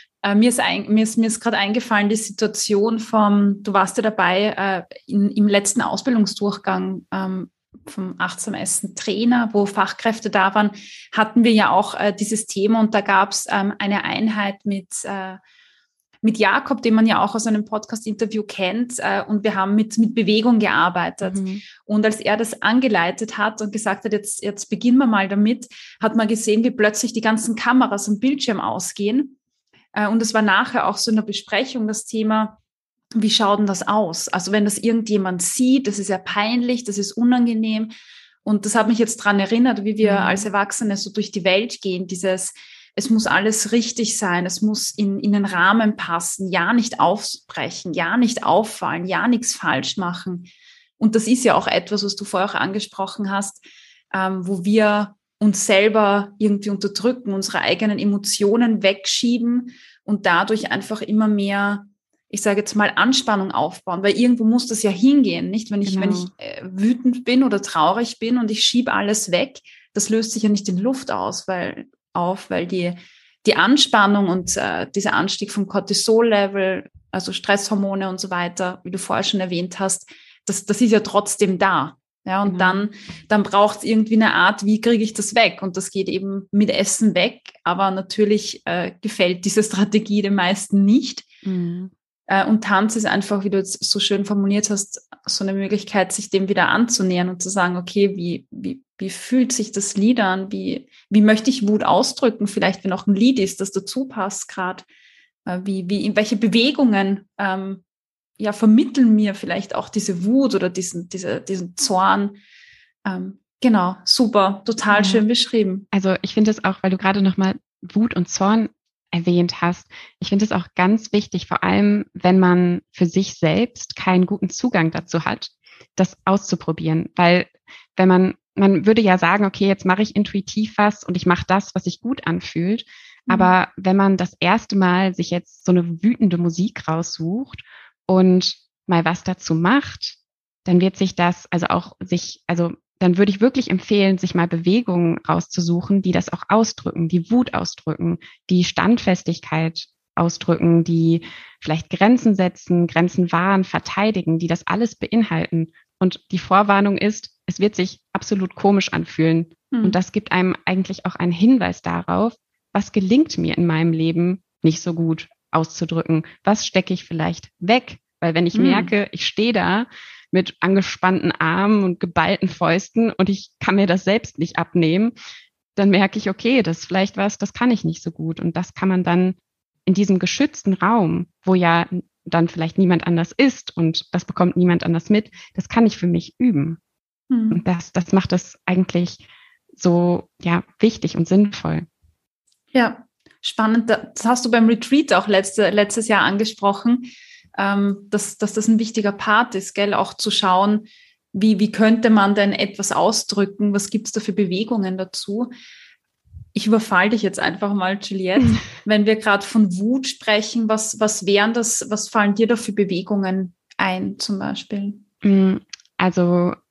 Äh, mir ist, ein, mir ist, mir ist gerade eingefallen, die Situation vom, du warst ja dabei äh, in, im letzten Ausbildungsdurchgang ähm, vom achtsamessen Trainer, wo Fachkräfte da waren, hatten wir ja auch äh, dieses Thema und da gab es ähm, eine Einheit mit äh, mit Jakob, den man ja auch aus einem Podcast-Interview kennt. Äh, und wir haben mit, mit Bewegung gearbeitet. Mhm. Und als er das angeleitet hat und gesagt hat, jetzt, jetzt beginnen wir mal damit, hat man gesehen, wie plötzlich die ganzen Kameras am Bildschirm ausgehen. Äh, und es war nachher auch so in der Besprechung das Thema, wie schaut denn das aus? Also wenn das irgendjemand sieht, das ist ja peinlich, das ist unangenehm. Und das hat mich jetzt dran erinnert, wie wir mhm. als Erwachsene so durch die Welt gehen, dieses, es muss alles richtig sein, es muss in, in den Rahmen passen, ja nicht aufbrechen, ja nicht auffallen, ja nichts falsch machen. Und das ist ja auch etwas, was du vorher auch angesprochen hast, ähm, wo wir uns selber irgendwie unterdrücken, unsere eigenen Emotionen wegschieben und dadurch einfach immer mehr, ich sage jetzt mal, Anspannung aufbauen, weil irgendwo muss das ja hingehen, nicht? Wenn ich, genau. wenn ich äh, wütend bin oder traurig bin und ich schiebe alles weg, das löst sich ja nicht in Luft aus, weil auf, weil die, die Anspannung und äh, dieser Anstieg vom Cortisol-Level, also Stresshormone und so weiter, wie du vorher schon erwähnt hast, das, das ist ja trotzdem da. Ja, und mhm. dann, dann braucht es irgendwie eine Art, wie kriege ich das weg? Und das geht eben mit Essen weg, aber natürlich äh, gefällt diese Strategie den meisten nicht. Mhm. Äh, und Tanz ist einfach, wie du jetzt so schön formuliert hast, so eine Möglichkeit, sich dem wieder anzunähern und zu sagen, okay, wie, wie, wie fühlt sich das Lied an? Wie, wie möchte ich Wut ausdrücken? Vielleicht, wenn auch ein Lied ist, das dazu passt gerade. Äh, wie, wie, welche Bewegungen ähm, ja, vermitteln mir vielleicht auch diese Wut oder diesen, diese, diesen Zorn. Ähm, genau, super, total ja. schön beschrieben. Also ich finde es auch, weil du gerade nochmal Wut und Zorn erwähnt hast. Ich finde es auch ganz wichtig, vor allem wenn man für sich selbst keinen guten Zugang dazu hat, das auszuprobieren. Weil wenn man, man würde ja sagen, okay, jetzt mache ich intuitiv was und ich mache das, was sich gut anfühlt. Mhm. Aber wenn man das erste Mal sich jetzt so eine wütende Musik raussucht und mal was dazu macht, dann wird sich das, also auch sich, also dann würde ich wirklich empfehlen, sich mal Bewegungen rauszusuchen, die das auch ausdrücken, die Wut ausdrücken, die Standfestigkeit ausdrücken, die vielleicht Grenzen setzen, Grenzen wahren, verteidigen, die das alles beinhalten. Und die Vorwarnung ist, es wird sich absolut komisch anfühlen. Hm. Und das gibt einem eigentlich auch einen Hinweis darauf, was gelingt mir in meinem Leben nicht so gut auszudrücken. Was stecke ich vielleicht weg? Weil wenn ich hm. merke, ich stehe da mit angespannten Armen und geballten Fäusten und ich kann mir das selbst nicht abnehmen, dann merke ich, okay, das ist vielleicht was, das kann ich nicht so gut. Und das kann man dann in diesem geschützten Raum, wo ja dann vielleicht niemand anders ist und das bekommt niemand anders mit, das kann ich für mich üben. Mhm. Und das, das macht das eigentlich so, ja, wichtig und sinnvoll. Ja, spannend. Das hast du beim Retreat auch letzte, letztes Jahr angesprochen ähm, dass, dass das ein wichtiger Part ist, gell? Auch zu schauen, wie, wie könnte man denn etwas ausdrücken? Was gibt es da für Bewegungen dazu? Ich überfall dich jetzt einfach mal, Juliette. Wenn wir gerade von Wut sprechen, was, was wären das, was fallen dir da für Bewegungen ein, zum Beispiel? Mm, also